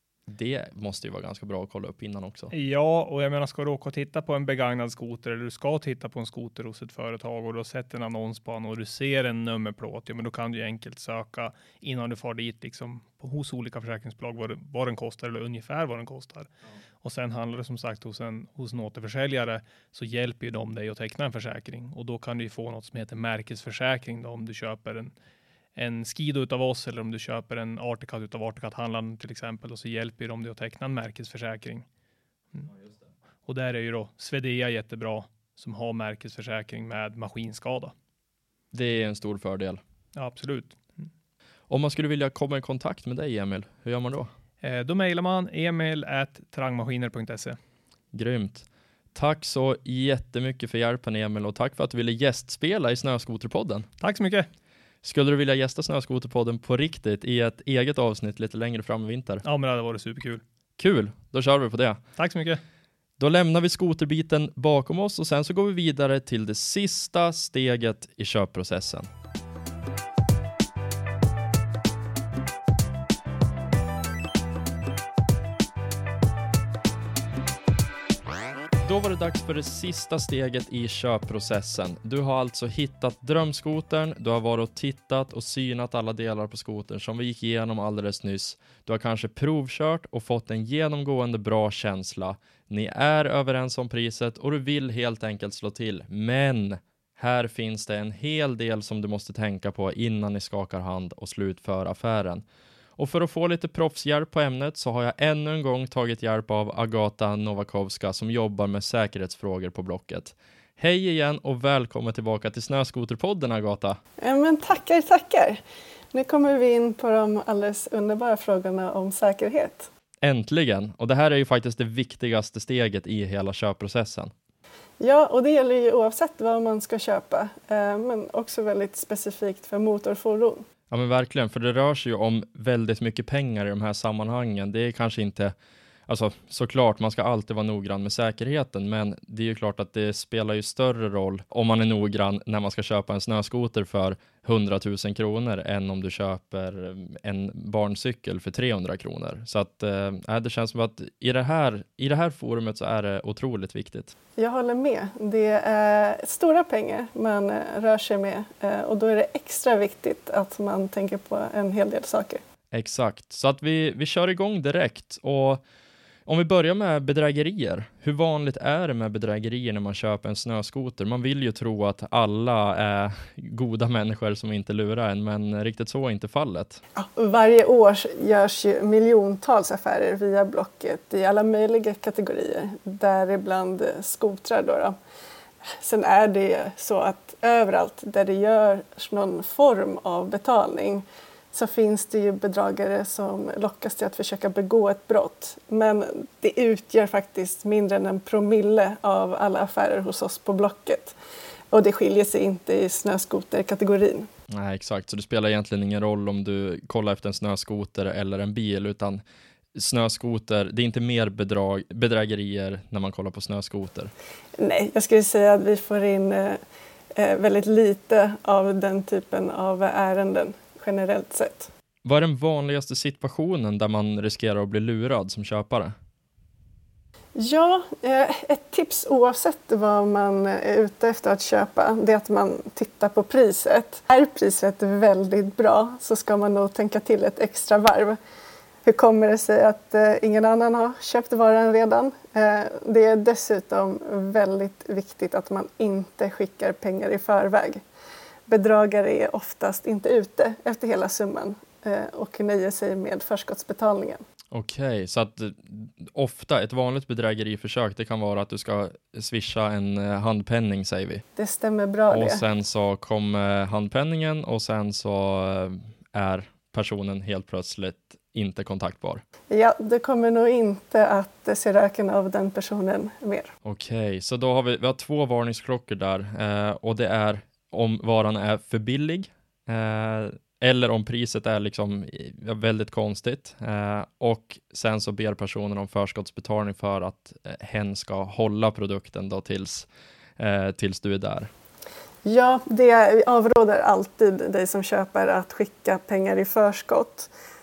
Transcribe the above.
Det måste ju vara ganska bra att kolla upp innan också. Ja, och jag menar, ska du åka och titta på en begagnad skoter eller du ska titta på en skoter hos ett företag och du har sett en annons på och du ser en nummerplåt, ja, men då kan du ju enkelt söka innan du far dit liksom på, hos olika försäkringsbolag vad, det- vad den kostar eller ungefär vad den kostar. Och sen handlar det som sagt hos en, hos en återförsäljare så hjälper ju de dig att teckna en försäkring och då kan du ju få något som heter märkesförsäkring då, om du köper en en Skido utav oss eller om du köper en Articat utav Articat-handlaren till exempel och så hjälper de dig att teckna en märkesförsäkring. Mm. Och där är ju då Swedea jättebra som har märkesförsäkring med maskinskada. Det är en stor fördel. Ja, absolut. Om man skulle vilja komma i kontakt med dig Emil, hur gör man då? Eh, då mejlar man emil trangmaskiner.se. Grymt. Tack så jättemycket för hjälpen Emil och tack för att du ville gästspela i Snöskoterpodden. Tack så mycket. Skulle du vilja gästa Snöskoterpodden på riktigt i ett eget avsnitt lite längre fram i vinter? Ja, men det hade varit superkul. Kul, då kör vi på det. Tack så mycket. Då lämnar vi skoterbiten bakom oss och sen så går vi vidare till det sista steget i köpprocessen. Dags för det sista steget i köpprocessen. Du har alltså hittat drömskotern, du har varit och tittat och synat alla delar på skotern som vi gick igenom alldeles nyss. Du har kanske provkört och fått en genomgående bra känsla. Ni är överens om priset och du vill helt enkelt slå till. Men här finns det en hel del som du måste tänka på innan ni skakar hand och slutför affären. Och för att få lite proffshjälp på ämnet så har jag ännu en gång tagit hjälp av Agata Novakovska som jobbar med säkerhetsfrågor på Blocket. Hej igen och välkommen tillbaka till Snöskoterpodden Agata. Ja, men tackar, tackar. Nu kommer vi in på de alldeles underbara frågorna om säkerhet. Äntligen! Och det här är ju faktiskt det viktigaste steget i hela köpprocessen. Ja, och det gäller ju oavsett vad man ska köpa, eh, men också väldigt specifikt för motorfordon. Ja men verkligen, för det rör sig ju om väldigt mycket pengar i de här sammanhangen. Det är kanske inte, Alltså såklart, man ska alltid vara noggrann med säkerheten, men det är ju klart att det spelar ju större roll om man är noggrann när man ska köpa en snöskoter för 100 000 kronor än om du köper en barncykel för 300 kronor. Så att eh, det känns som att i det, här, i det här forumet så är det otroligt viktigt. Jag håller med. Det är stora pengar man eh, rör sig med eh, och då är det extra viktigt att man tänker på en hel del saker. Exakt, så att vi, vi kör igång direkt och om vi börjar med bedrägerier. Hur vanligt är det med bedrägerier när man köper en snöskoter? Man vill ju tro att alla är goda människor som inte lurar en, men riktigt så är inte fallet. Varje år görs ju miljontals affärer via Blocket i alla möjliga kategorier, däribland skotrar. Då, då. Sen är det så att överallt där det görs någon form av betalning så finns det ju bedragare som lockas till att försöka begå ett brott. Men det utgör faktiskt mindre än en promille av alla affärer hos oss på Blocket. Och det skiljer sig inte i snöskoterkategorin. Nej, exakt. Så det spelar egentligen ingen roll om du kollar efter en snöskoter eller en bil, utan snöskoter, det är inte mer bedrag, bedrägerier när man kollar på snöskoter? Nej, jag skulle säga att vi får in eh, eh väldigt lite av den typen av ärenden generellt sett. Vad är den vanligaste situationen där man riskerar att bli lurad som köpare? Ja, eh, ett tips oavsett vad man är ute efter att köpa, det är att man tittar på priset. Är priset väldigt bra så ska man nog tänka till ett extra varv. Hur kommer det sig att eh, ingen annan har köpt varan redan? Eh, det är dessutom väldigt viktigt att man inte skickar pengar i förväg bedragare är oftast inte ute efter hela summan eh, och nöjer sig med förskottsbetalningen. Okej, okay, så att eh, ofta ett vanligt bedrägeriförsök det kan vara att du ska swisha en eh, handpenning säger vi. Det stämmer bra och det. Och sen så kommer handpenningen och sen så är personen helt plötsligt inte kontaktbar. Ja, det kommer nog inte att se röken av den personen mer. Okej, okay, så då har vi, vi har två varningsklockor där eh, och det är om varan är för billig eh, eller om priset är liksom väldigt konstigt eh, och sen så ber personen om förskottsbetalning för att eh, hen ska hålla produkten då tills, eh, tills du är där. Ja, det avråder alltid dig som köper att skicka pengar i förskott.